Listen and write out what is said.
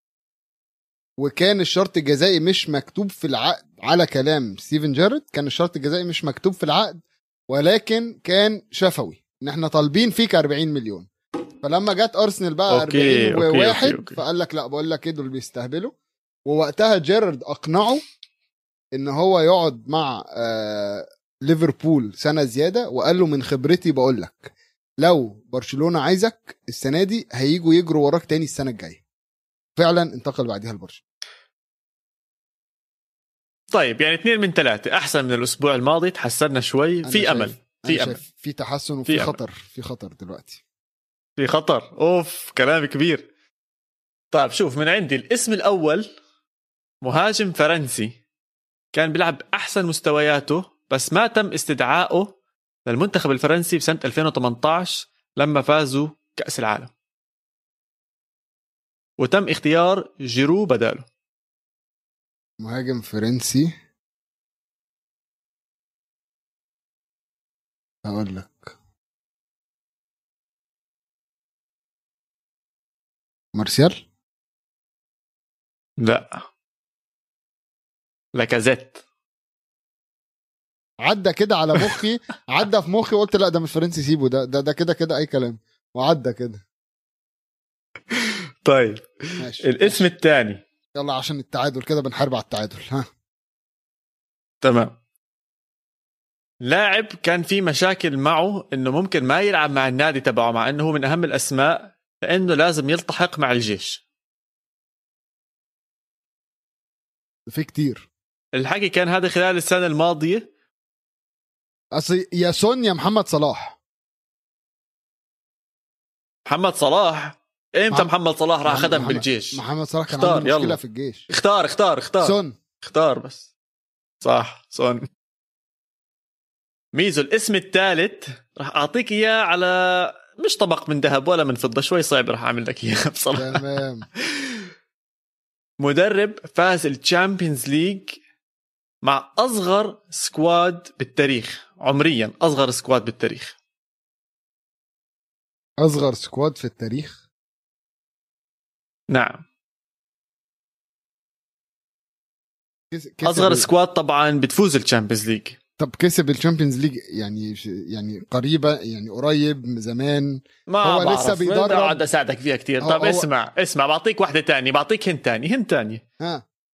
وكان الشرط الجزائي مش مكتوب في العقد على كلام ستيفن جيرد كان الشرط الجزائي مش مكتوب في العقد ولكن كان شفوي. ان إحنا طالبين فيك 40 مليون. فلما جت أرسنال بقى أوكي، 40 أوكي، وواحد أوكي، أوكي. فقال لك لا بقول لك إيه دول بيستهبلوا. ووقتها جيرارد أقنعه إن هو يقعد مع آه ليفربول سنة زيادة وقال له من خبرتي بقول لك لو برشلونة عايزك السنة دي هيجوا يجروا وراك تاني السنة الجاية. فعلا انتقل بعديها لبرشلونة. طيب يعني اثنين من ثلاثة أحسن من الأسبوع الماضي تحسنا شوي في أمل في شايف في تحسن في وفي أمل. خطر في خطر دلوقتي. في خطر. أوف كلام كبير. طيب شوف من عندي الاسم الأول مهاجم فرنسي. كان بيلعب أحسن مستوياته بس ما تم استدعائه للمنتخب الفرنسي بسنة 2018 لما فازوا كأس العالم. وتم اختيار جيرو بداله. مهاجم فرنسي. هقول لك. مارسيال؟ لا. لاكازيت عدى كده على مخي عدى في مخي قلت لا ده مش فرنسي سيبه ده ده ده كده كده أي كلام. وعدى كده. طيب ماشي الاسم الثاني يلا عشان التعادل كده بنحارب على التعادل ها. تمام. لاعب كان في مشاكل معه إنه ممكن ما يلعب مع النادي تبعه مع إنه هو من أهم الأسماء لأنه لازم يلتحق مع الجيش. في كتير. الحكي كان هذا خلال السنة الماضية؟ أصل يا سون يا محمد صلاح. محمد صلاح؟ إمتى محمد- محمد صلاح راح خدم محمد- بالجيش؟ محمد صلاح كان اختار، عنده مشكلة يلا. في الجيش. اختار اختار اختار. سون. اختار بس. صح سون. ميزو الاسم الثالث راح أعطيك إياه على مش طبق من ذهب ولا من فضة شوي صعب راح أعمل لك إياه بصراحة. تمام. مدرب فاز الشامبيونز ليج مع أصغر سكواد بالتاريخ عمريا أصغر سكواد بالتاريخ. أصغر سكواد في التاريخ؟ نعم. كسب أصغر سكواد طبعا بتفوز الشامبيونز ليج. طب كسب الشامبيونز ليج يعني يعني قريبة يعني قريب زمان؟ ما هو بعرف. لسه بيدرب. اقعد أساعدك فيها كثير هو- طب هو- اسمع اسمع بعطيك واحدة تانية بعطيك هنت تاني هنت تاني ها